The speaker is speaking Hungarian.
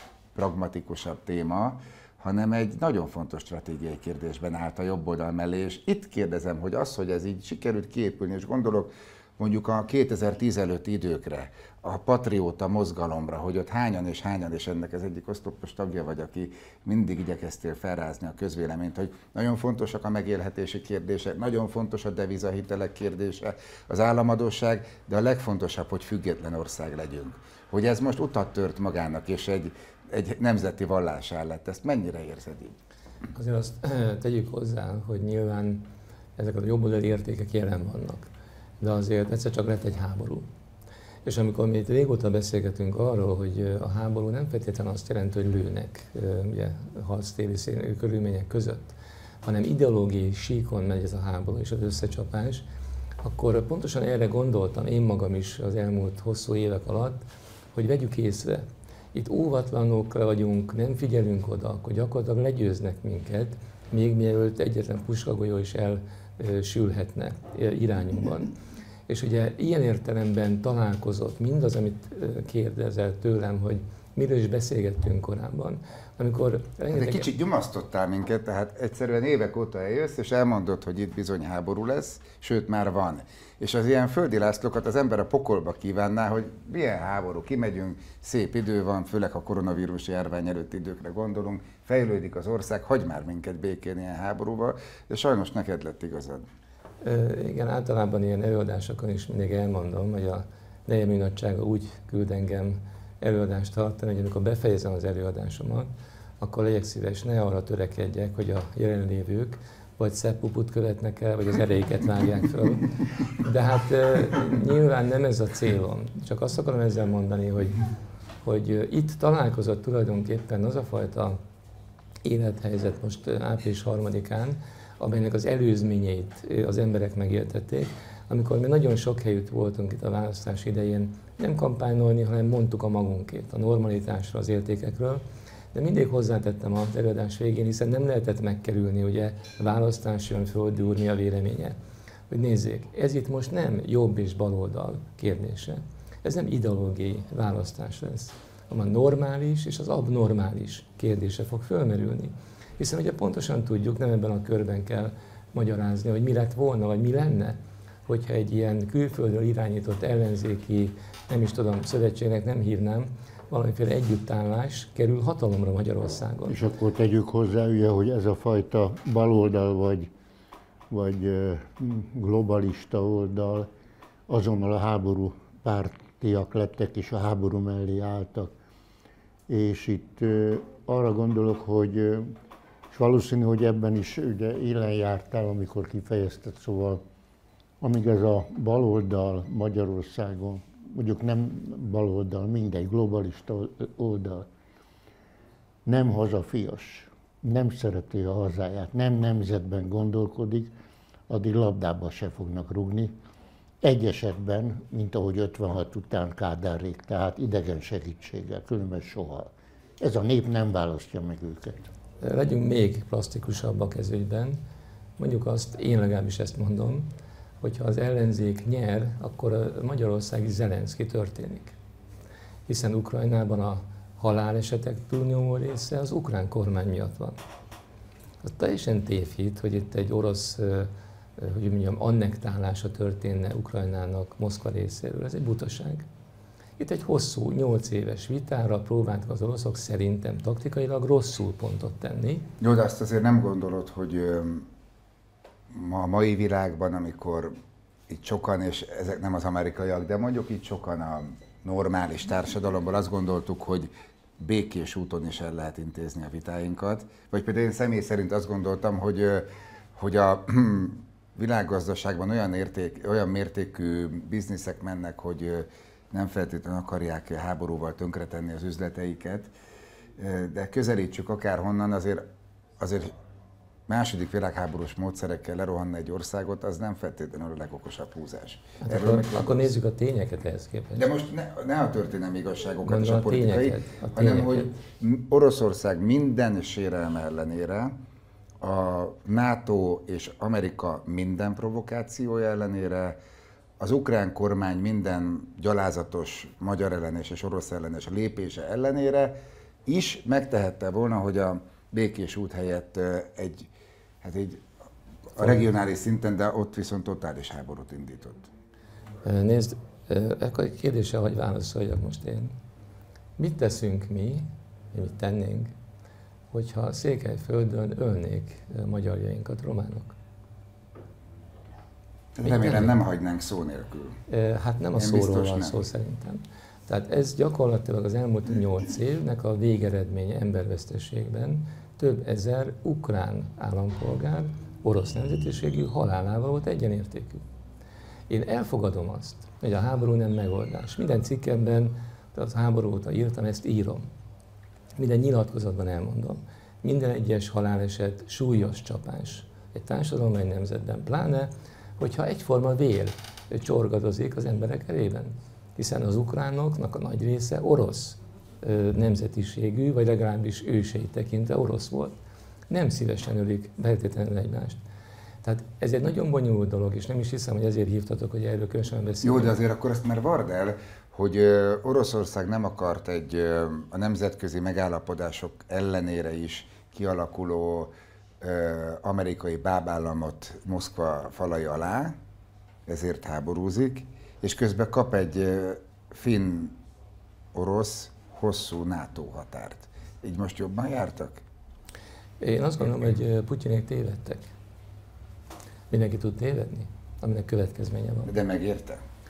pragmatikusabb téma, hanem egy nagyon fontos stratégiai kérdésben állt a jobb oldal mellé, és itt kérdezem, hogy az, hogy ez így sikerült kiépülni, és gondolok mondjuk a 2010 előtti időkre, a patrióta mozgalomra, hogy ott hányan és hányan, és ennek az egyik oszlopos tagja vagy, aki mindig igyekeztél felrázni a közvéleményt, hogy nagyon fontosak a megélhetési kérdések, nagyon fontos a devizahitelek kérdése, az államadóság, de a legfontosabb, hogy független ország legyünk. Hogy ez most utat tört magának, és egy, egy nemzeti vallásá lett. Ezt mennyire érzed így? Azért azt tegyük hozzá, hogy nyilván ezek a jobboldali értékek jelen vannak. De azért egyszer csak lett egy háború. És amikor mi itt régóta beszélgetünk arról, hogy a háború nem feltétlenül azt jelenti, hogy lőnek ugye, harctéri körülmények között, hanem ideológiai síkon megy ez a háború és az összecsapás, akkor pontosan erre gondoltam én magam is az elmúlt hosszú évek alatt, hogy vegyük észre, itt óvatlanok vagyunk, nem figyelünk oda, akkor gyakorlatilag legyőznek minket, még mielőtt egyetlen puskagolyó is elsülhetne irányunkban. És ugye ilyen értelemben találkozott mindaz, amit kérdezel tőlem, hogy miről is beszélgettünk korábban. Amikor rengeteg... De kicsit gyomasztottál minket, tehát egyszerűen évek óta eljössz, és elmondod, hogy itt bizony háború lesz, sőt már van. És az ilyen földi lászlókat az ember a pokolba kívánná, hogy milyen háború, kimegyünk, szép idő van, főleg a koronavírus járvány előtti időkre gondolunk, fejlődik az ország, hagy már minket békén ilyen háborúval, de sajnos neked lett igazad. Igen, általában ilyen előadásokon is mindig elmondom, hogy a Nagysága úgy küld engem előadást tartani, hogy amikor befejezem az előadásomat, akkor legyek szíves, ne arra törekedjek, hogy a jelenlévők vagy szeppuput követnek el, vagy az erejéket vágják föl. De hát nyilván nem ez a célom. Csak azt akarom ezzel mondani, hogy, hogy itt találkozott tulajdonképpen az a fajta élethelyzet most április harmadikán, amelynek az előzményeit az emberek megértették, amikor mi nagyon sok helyütt voltunk itt a választás idején, nem kampányolni, hanem mondtuk a magunkét, a normalitásra, az értékekről, de mindig hozzátettem az előadás végén, hiszen nem lehetett megkerülni, ugye választás jön Földi úr, mi a véleménye. Hogy nézzék, ez itt most nem jobb és baloldal kérdése. Ez nem ideológiai választás lesz, hanem a normális és az abnormális kérdése fog fölmerülni. Hiszen ugye pontosan tudjuk, nem ebben a körben kell magyarázni, hogy mi lett volna, vagy mi lenne, hogyha egy ilyen külföldről irányított ellenzéki, nem is tudom, szövetségnek nem hívnám, valamiféle együttállás kerül hatalomra Magyarországon. És akkor tegyük hozzá, ugye, hogy ez a fajta baloldal vagy, vagy globalista oldal azonnal a háború pártiak lettek, és a háború mellé álltak. És itt arra gondolok, hogy és valószínű, hogy ebben is ugye élen jártál, amikor kifejezted, szóval amíg ez a baloldal Magyarországon mondjuk nem baloldal, mindegy, globalista oldal, nem hazafias, nem szereti a hazáját, nem nemzetben gondolkodik, addig labdába se fognak rugni. Egy esetben, mint ahogy 56 után Kádárék, tehát idegen segítséggel, különben soha. Ez a nép nem választja meg őket. Legyünk még plastikusabbak ez ügyben. Mondjuk azt, én legalábbis ezt mondom, hogyha az ellenzék nyer, akkor a magyarországi Zelenszky történik. Hiszen Ukrajnában a halálesetek túlnyomó része az ukrán kormány miatt van. Az teljesen tévhit, hogy itt egy orosz hogy mondjam, annektálása történne Ukrajnának Moszkva részéről. Ez egy butaság. Itt egy hosszú, nyolc éves vitára próbáltak az oroszok szerintem taktikailag rosszul pontot tenni. Jó, de azt azért nem gondolod, hogy a mai világban, amikor itt sokan, és ezek nem az amerikaiak, de mondjuk itt sokan a normális társadalomban azt gondoltuk, hogy békés úton is el lehet intézni a vitáinkat. Vagy például én személy szerint azt gondoltam, hogy, hogy a világgazdaságban olyan, érték, olyan mértékű bizniszek mennek, hogy nem feltétlenül akarják háborúval tönkretenni az üzleteiket, de közelítsük akárhonnan, azért, azért második világháborús módszerekkel lerohanni egy országot, az nem feltétlenül a legokosabb húzás. Hát akkor, akkor nézzük a tényeket ehhez képest. De most ne, ne a történelmi igazságokat és a, a politikai, tényeket, a hanem hogy Oroszország minden sérelme ellenére, a NATO és Amerika minden provokációja ellenére, az ukrán kormány minden gyalázatos magyar ellenes és orosz ellenes lépése ellenére is megtehette volna, hogy a békés út helyett egy hát egy a regionális szinten, de ott viszont totális háborút indított. Nézd, akkor egy kérdése, hogy válaszoljak most én. Mit teszünk mi, mit tennénk, hogyha Székelyföldön ölnék magyarjainkat románok? Mit Remélem tennénk? nem hagynánk szó nélkül. Hát nem a Én szóról van szó szerintem. Tehát ez gyakorlatilag az elmúlt nyolc évnek a végeredménye embervesztességben, több ezer ukrán állampolgár orosz nemzetiségű halálával volt egyenértékű. Én elfogadom azt, hogy a háború nem megoldás. Minden cikkemben, az háború óta írtam, ezt írom. Minden nyilatkozatban elmondom. Minden egyes haláleset súlyos csapás. Egy társadalomban, egy nemzetben. Pláne, hogyha egyforma vér csorgadozik az emberek elében. Hiszen az ukránoknak a nagy része orosz nemzetiségű, vagy legalábbis őseit tekintve orosz volt. Nem szívesen ölik feltétlenül egymást. Tehát ez egy nagyon bonyolult dolog, és nem is hiszem, hogy ezért hívtatok, hogy erről különösen beszélünk. Jó, de azért akkor ezt már vard el, hogy Oroszország nem akart egy a nemzetközi megállapodások ellenére is kialakuló amerikai bábállamot Moszkva falai alá, ezért háborúzik, és közben kap egy finn-orosz hosszú NATO határt. Így most jobban jártak? Én azt gondolom, hogy Putyinék tévedtek. Mindenki tud tévedni, aminek következménye van. De megérte?